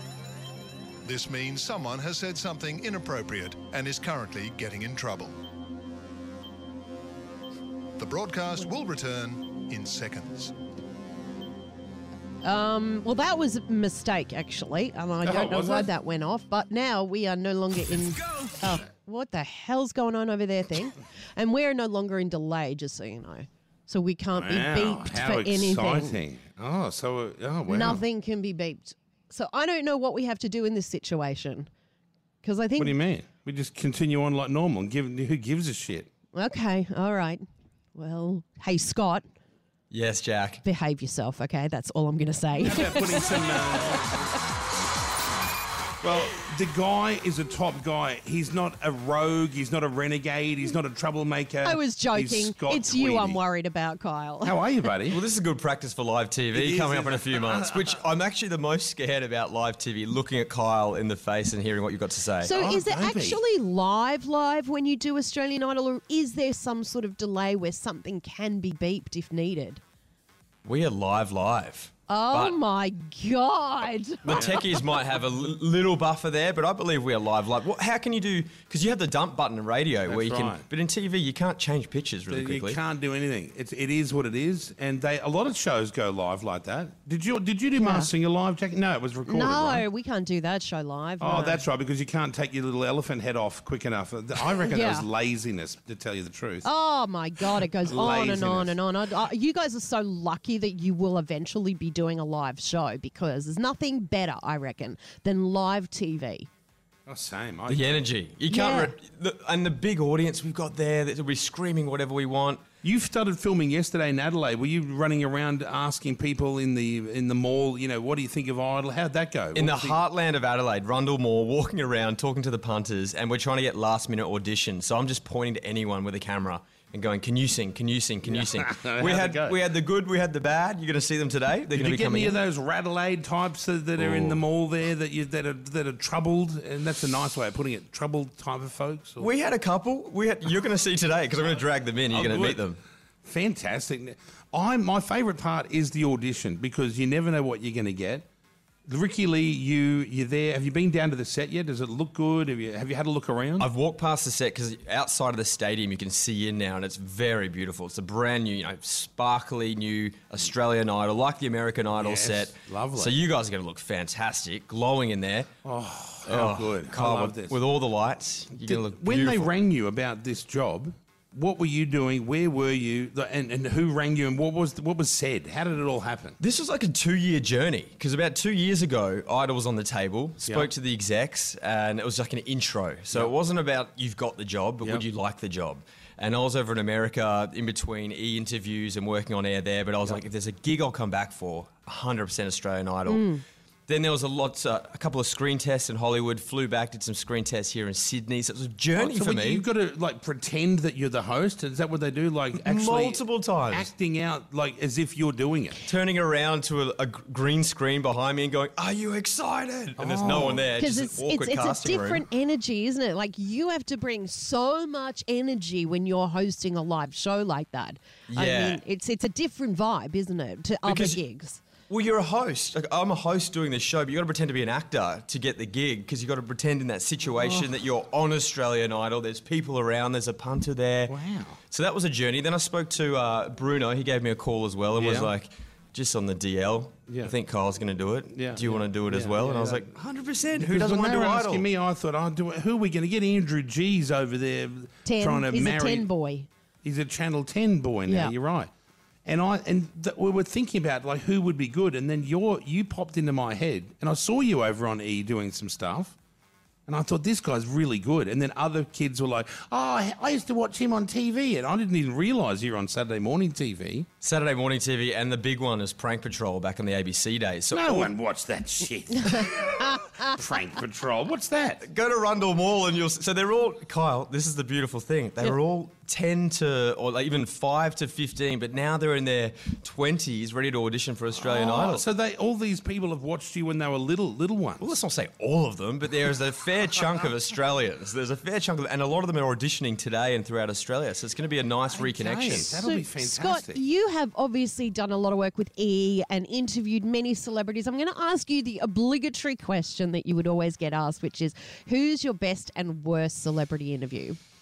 This means someone has said something inappropriate and is currently getting in trouble. The broadcast will return in seconds. Um, well, that was a mistake, actually, and I don't know Oh, was why it? that went off. But now we are no longer in. Oh, what the hell's going on over there, thing? and we're no longer in delay, just so you know. So we can't be Wow, beeped how for exciting. anything. Oh, so, uh, oh, wow. Nothing can be beeped. So I don't know what we have to do in this situation, because I think. What do you mean? We just continue on like normal. Give, who gives a shit? Okay, all right. Well, hey Scott, Yes, Jack. behave yourself. Okay, that's all I'm gonna say. about putting some. uh, Well, the guy is a top guy. He's not a rogue. He's not a renegade. He's not a troublemaker. I was He's joking. Scott It's you I'm Tweedy. worried about, Kyle. How are you, Well, buddy? this is good practice for live It TV is, coming up isn't in a few months, which I'm actually the most scared about live TV, looking at Kyle in the face and hearing what you've got to say. So Oh, is it maybe. actually live live when you do Australian Idol or is there some sort of delay where something can be beeped if needed? we are live, live. Oh But my god. The techies might have a l- little buffer there, but I believe we are live, live. What, how can you do? Because you have the dump button in radio where That's you can, right. but in TV you can't change pictures really You quickly. can't do anything. It's it is what it is, and they a lot of shows go live like that. Did you did you do Masked Singer live, Jack? No, it was recorded. no, right? we can't do that show live. Oh, no. that's right, because you can't take your little elephant head off quick enough. I reckon Yeah. that was laziness, to tell you the truth. Oh my god, it goes on and on Laziness. and on. I, I, you guys are so lucky that you will eventually be doing a live show because there's nothing better, I reckon, than live TV. Oh, same. I, The energy you can't, Yeah. re- the, and the big audience we've got there that will be screaming whatever we want. You started filming yesterday in Adelaide. Were you running around asking people in the in the mall, you know, what do you think of Idol? How'd that go? In the What was heartland of Adelaide, Rundle Moor, walking around, talking to the punters, and we're trying to get last minute auditions. So I'm just pointing to anyone with a camera and going, "Can you sing? Can you sing? Can you sing?" How'd we it had go? we had the good, we had the bad. You're going to see them today. They're Did going to you be get coming. any of in. those Radelaide types that, that are in the mall there that you that are that are troubled? And that's a nice way of putting it. Troubled type of folks. Or? We had a couple. We had, you're going to see today because I'm going to drag them in. You're Oh, going to good. meet them. Fantastic. I my favourite part is the audition because you never know what you're going to get. Ricky Lee, you you're there. Have you been down to the set yet? Does it look good? Have you have you had a look around? I've walked past the set because outside of the stadium you can see in now, and it's very beautiful. It's a brand new, you know, sparkly new Australian Idol, like the American Idol Yes, set. lovely. So you guys are going to look fantastic, glowing in there. How good. Kyle, I love with, this. with all the lights, you're Did- gonna look when beautiful. they rang you about this job, what were you doing? Where were you? The- And, and who rang you? And what was what was said? How did it all happen? this was like a two-year journey because about two years ago, Idol was on the table, spoke Yeah. to the execs, and it was like an intro. So it wasn't about you've got the job, but would you like the job? And I was over in America in between e interviews and working on air there, but I was like, if there's a gig, I'll come back for 100% Australian Idol. Then there was a lot, uh, a couple of screen tests in Hollywood. Flew back, did some screen tests here in Sydney. Oh, So it was a journey so for what- me. you've got to like pretend that you're the host. Is that what they do? Like actually Multiple times. acting out like as if you're doing it. turning around to a, a g- green screen behind me and going, "Are you excited?" And there's no one there. Because Just it's an it's, awkward it's a casting room. different energy, isn't it? Like you have to bring so much energy when you're hosting a live show like that. I Yeah. mean, it's it's a different vibe, isn't it, to Because- other gigs? Well, you're a host. Like, I'm a host doing this show, but you got to pretend to be an actor to get the gig because you got to pretend in that situation that you're on Australian Idol. There's people around. There's a punter there. Wow. So that was a journey. Then I spoke to uh, Bruno. He gave me a call as well and was Yeah. like, "Just on the DL." Yeah. I think Kyle's going to do it. Yeah, do you yeah, want to do it as yeah, well? and yeah, I was yeah. like, "100%. Who Because doesn't when want to they do were Idol?" asking me, I thought, oh, do, who are we going to get? Andrew G's over there Ten trying to he's marry. a ten boy. He's a Channel Ten boy now. Yeah. You're right. And I and th- we were thinking about like who would be good, and then your you popped into my head, and I saw you over on E doing some stuff, and I thought this guy's really good. And then other kids were like, "Oh, I I used to watch him on TV, and I didn't even realise you were on Saturday morning TV." Saturday morning TV, and the big one is Prank Patrol back in the ABC days. So No one watched that shit. Frank Patrol. What's that? Go to Rundle Mall and you'll. s- So they're all Kyle. This is the beautiful thing. They were all ten to or like even five to fifteen, but now they're in their twenties, ready to audition for Australian Oh, Idol. so they all these people have watched you when they were little little ones. Well, let's not say all of them, but there's a fair chunk of Australians. There's a fair chunk of, and a lot of them are auditioning today and throughout Australia. So it's going to be a nice reconnection. That'll be fantastic. Scott, you have obviously done a lot of work with E and interviewed many celebrities. I'm going to ask you the obligatory question that you would always get asked, which is who's your best and worst celebrity interview?